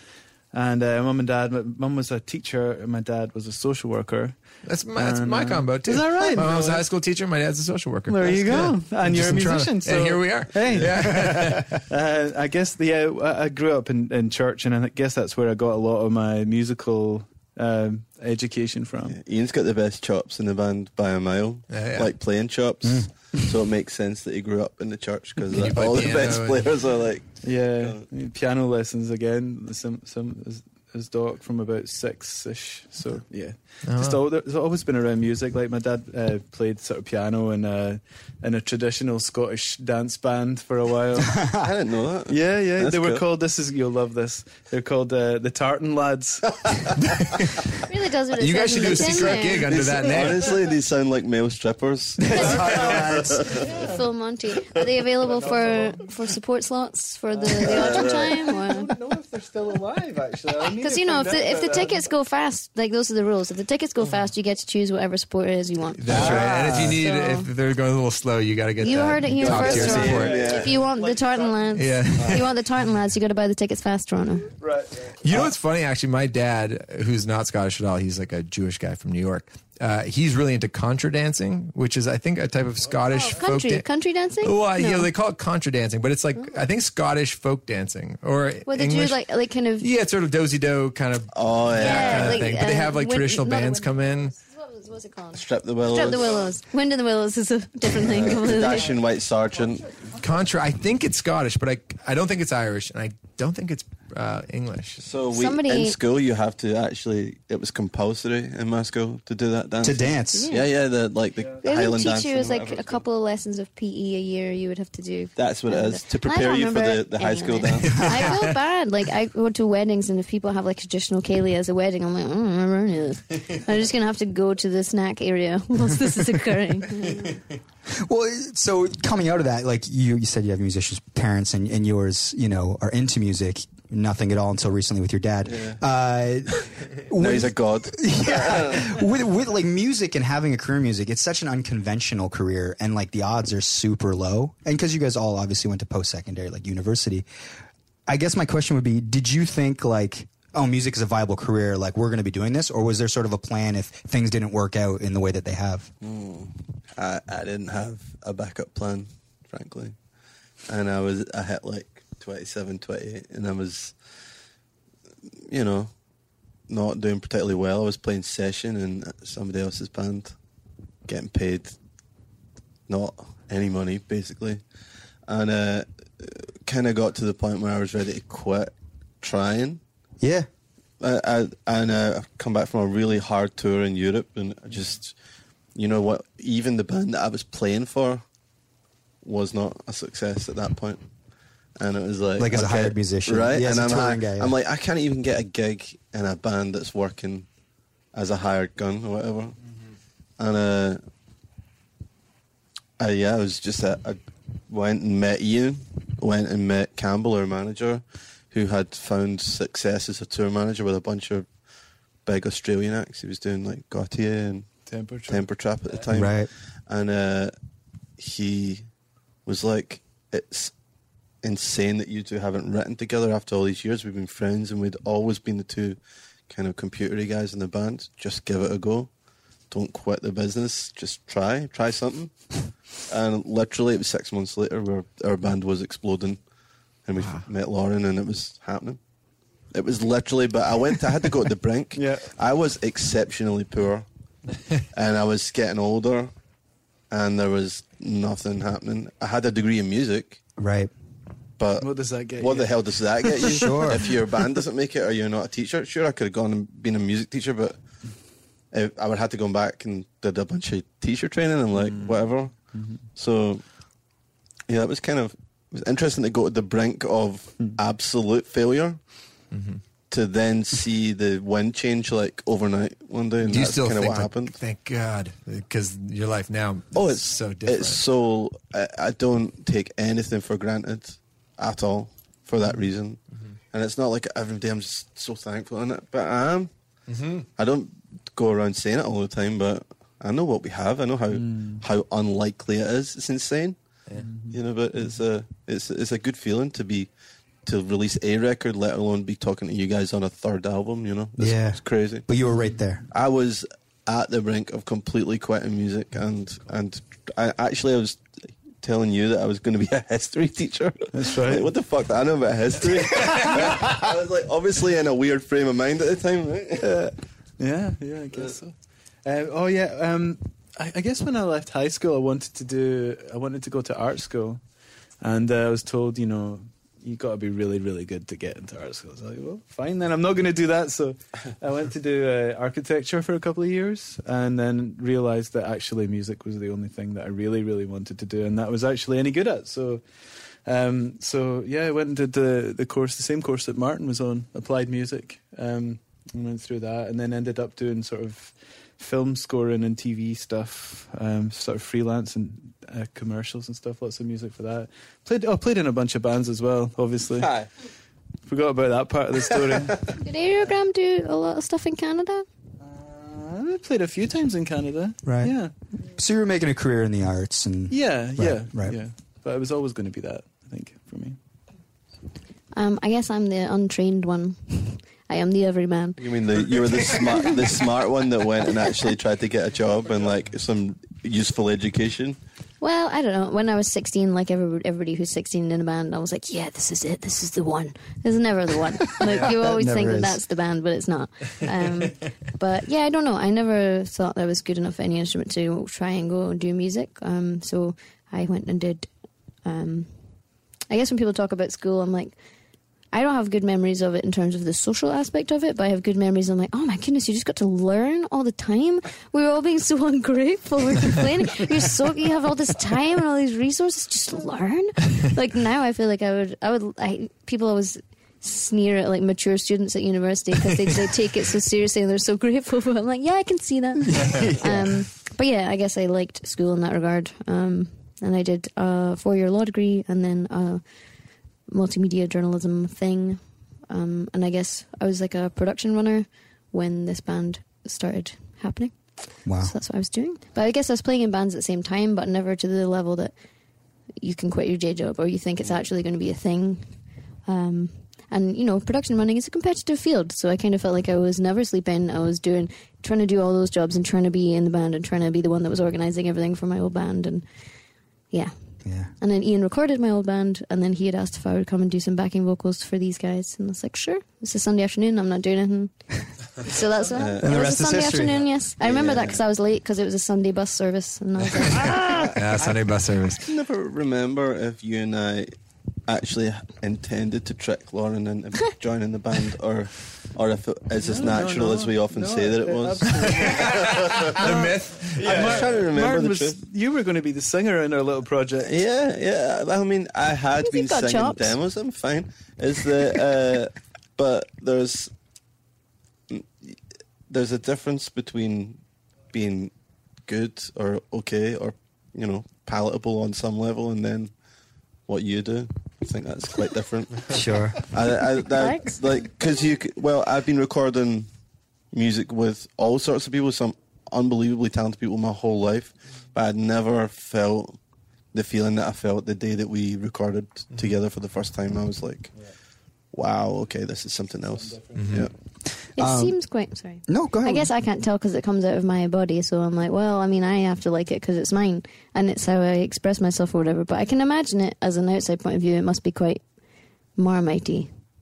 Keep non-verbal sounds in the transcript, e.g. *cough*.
And uh, mum and dad, my mum was a teacher, and my dad was a social worker. uh, That's my, that's my combo, too. Is that right? My mom's a No. high school teacher. My dad's a social worker. There you go. good. And you're Just a in Toronto. musician, so- And here we are. Hey. Yeah. Uh, I guess the uh, I- I grew up in, in church, and I guess that's where I got a lot of my musical um, education from. Ian's got the best chops in the band by a mile, Yeah, yeah. like playing chops. So it makes sense that he grew up in the church because *laughs* you play all the piano best and- players are like. Yeah, piano lessons again. Some some as, as doc from about six ish. So yeah, Oh, just all, there's always been around music. Like my dad uh, played sort of piano in a in a traditional Scottish dance band for *laughs* a while. I didn't know that. *laughs* Yeah, yeah, That's they were cool. called. This is you'll love this. They're called uh, the Tartan *laughs* Lads. It really does what it You guys says should on do a the tin secret there. gig under that name. Honestly, these sound like male strippers. *laughs* full monty are they available for for support slots for the, the *laughs* autumn time or know if they're still alive. *laughs* Actually, Because you know, if the, if the tickets go fast, like those are the rules. If the tickets go fast, you get to choose whatever sport it is you want. That's right. And if you need, So- if they're going a little slow, you got to get You that heard it here top-tier first, Ron. support. Yeah. If you want the tartan lads, Yeah. if you want the tartan lads, you got to buy the tickets fast, Toronto. You know what's funny? Actually, my dad, who's not Scottish at all, he's like a Jewish guy from New York. Uh, he's really into contra dancing, which is, I think, a type of Scottish folk Oh, Country, dan- country dancing. Well, yeah, No. they call it contra dancing, but it's like I think Scottish folk dancing or Well, the English. Jews like like kind of yeah, it's sort of dozy do kind of oh yeah, kind yeah, of like, thing. But they uh, have like wind- traditional not bands wind- come in. What was, what's it called? strip the willows. Strip the willows. Wind in the willows is a different thing. The completely. dashing white sergeant. Contra, I think it's Scottish, but I I don't think it's Irish, and I don't think it's uh, English. So we Somebody- in school, you have to actually. It was compulsory in my school to do that dance. To dance. Yeah, yeah. The like the They would Highland teach dance. you as like a couple of lessons of PE a year you would have to do. That's what it is, to And I don't prepare you for remember the- the high any of school it. dance. *laughs* I feel bad. Like I go to weddings and if people have like traditional Kaylee as a wedding, I'm like, "Mm, I don't remember any of this. I'm just gonna have to go to the snack area *laughs* whilst this is *laughs* occurring. Well, so coming out of that, like you, you said, you have musicians' parents and, and yours, you know, are into music. nothing at all until recently with your dad. Uh, *laughs* Now with- he's a god. yeah. with, with like music and having a career in music, it's such an unconventional career, and like the odds are super low. And because you guys all obviously went to post secondary, like university, I guess my question would be: Did you think like, oh, music is a viable career? Like we're going to be doing this, or was there sort of a plan if things didn't work out in the way that they have? I, I didn't have a backup plan, frankly. And I was I hit like 27, 28, and I was, you know, not doing particularly well. I was playing session in somebody else's band, getting paid not any money, basically. And uh, kind of got to the point where I was ready to quit trying. Yeah, I, I, and uh, I've come back from a really hard tour in Europe, and I just, you know what? Even the band that I was playing for was not a success at that point, and it was like Like as a hired musician. right? Yeah, as and a I'm, touring I- guy, yeah. I'm like, I can't even get a gig in a band that's working as a hired gun or whatever, and uh, uh, yeah, I was just at, I went and met Ian, went and met Campbell, our manager, who had found success as a tour manager with a bunch of big Australian acts. He was doing like Gautier and Temper Trap. Temper Trap at the time, Right. And uh, he was like, "It's insane that you two haven't written together after all these years. We've been friends, and we'd always been the two kind of computery guys in the band. Just give it a go. Don't quit the business. Just try, try something." And literally, it was six months later where our band was exploding, and we met Lauren, and it was happening. It was literally, but I went. I had to go to the brink. Yeah. I was exceptionally poor, and I was getting older, and there was nothing happening. I had a degree in music, right. but What does that get What you? the hell does *laughs* that get you? Sure. If your band doesn't make it, or you're not a teacher, sure, I could have gone and been a music teacher, but if, I would have to go back and did a bunch of teacher training and like Mm. whatever. Mm-hmm. So, yeah, that was kind of it was interesting to go to the brink of Mm. absolute failure. Mm-hmm. To then see the wind change like overnight one day, and Do you that's still kind think of what like, happened. Thank God, because your life now. Oh, is it's so different. It's so I, I don't take anything for granted at all for that reason, and it's not like every day I'm just so thankful in it, but I am. I don't go around saying it all the time, but I know what we have. I know how how unlikely it is. It's insane, you know. But it's a it's it's a good feeling to be to release a record, let alone be talking to you guys on a third album. You know, it's, Yeah. it's crazy. But you were right there. I was at the brink of completely quitting music, and and I actually I was telling you that I was going to be a *laughs* history teacher. That's right. Like, what the fuck? do I know about history. *laughs* I was like, obviously in a weird frame of mind at the time. Right? Yeah, yeah, I guess so. Um, oh yeah, um, I, I guess when I left high school, I wanted to do, I wanted to go to art school, and uh, I was told, you know, you got to be really, really good to get into art school. So I was like, well, fine then, I'm not going to do that. So I went to do uh, architecture for a couple of years, and then realized that actually music was the only thing that I really, really wanted to do, and that was actually any good at. So. Um, so yeah, I went and did the, the course, the same course that Martin was on, applied music, um, and went through that, and then ended up doing sort of film scoring and TV stuff, um, sort of freelance and uh, commercials and stuff. Lots of music for that. Played, oh, played in a bunch of bands as well. Obviously, forgot about that part of the *laughs* story. Did Aerogram do a lot of stuff in Canada? uh, I played a few times in Canada. Right. Yeah. So you were making a career in the arts, and Yeah. yeah. right. Yeah. But it was always going to be that. I think for me. Um, I guess I'm the untrained one. *laughs* I am the everyman. You mean the, you were the smart the smart one that went and actually tried to get a job and like some useful education? Well, I don't know. When I was 16, like everybody, everybody who's 16 in a band, I was like, yeah, this is it. This is the one. There's never *laughs* the one. Like, you always Never think is. that that's the band, but it's not. Um, but yeah, I don't know. I never thought I was good enough at any instrument to try and go and do music. Um, so I went and did. Um, I guess when people talk about school, I'm like, I don't have good memories of it in terms of the social aspect of it, but I have good memories. I'm like, oh my goodness, you just got to learn all the time. We were all being so *laughs* ungrateful. We're complaining. You're so you have all this time and all these resources. Just learn. Like now, I feel like I would, I would, I people always sneer at like mature students at university because they, they take it so seriously and they're so grateful. But I'm like, yeah, I can see that. Um, but yeah, I guess I liked school in that regard. Um, and I did a four year law degree and then. Uh, multimedia journalism thing Um, and I guess I was like a production runner when this band started happening. Wow. So that's what I was doing. But I guess I was playing in bands at the same time, but never to the level that you can quit your day job or you think it's actually going to be a thing. Um, and you know, production running is a competitive field, so I kind of felt like I was never sleeping. I was doing, trying to do all those jobs and trying to be in the band and trying to be the one that was organizing everything for my old band. And yeah, Yeah. and then Ian recorded my old band, and then he had asked if I would come and do some backing vocals for these guys, and I was like, sure. It's a Sunday afternoon. I'm not doing anything. so that's that. it the was rest a is Sunday history. afternoon. Yes, I remember Yeah. that 'cause that because I was late because it was a Sunday bus service, and I was like, Yeah, Sunday bus *laughs* service. I never remember if you and I actually intended to trick Lauren into joining the band or or if it is as natural as we often say that it was. The Um, myth. *laughs* I'm just trying to remember Martin the was, truth. You were going to be the singer in our little project. Yeah, yeah. I mean, I had You've been got singing chops. demos. I'm fine. Is the uh, *laughs* but there's there's a difference between being good or okay or you know palatable on some level and then what you do. I think that's quite different. Sure. *laughs* I, I, that, Thanks. like because you c- well i've been recording music with all sorts of people some unbelievably talented people my whole life but i'd never felt the feeling that i felt the day that we recorded together for the first time i was like wow okay this is something else yeah it seems quite. Sorry. Um, No, go ahead. I guess I can't tell because it comes out of my body, so I'm like, well, I mean, I have to like it because it's mine and it's how I express myself or whatever. But I can imagine it as an outside point of view. It must be quite marmitey.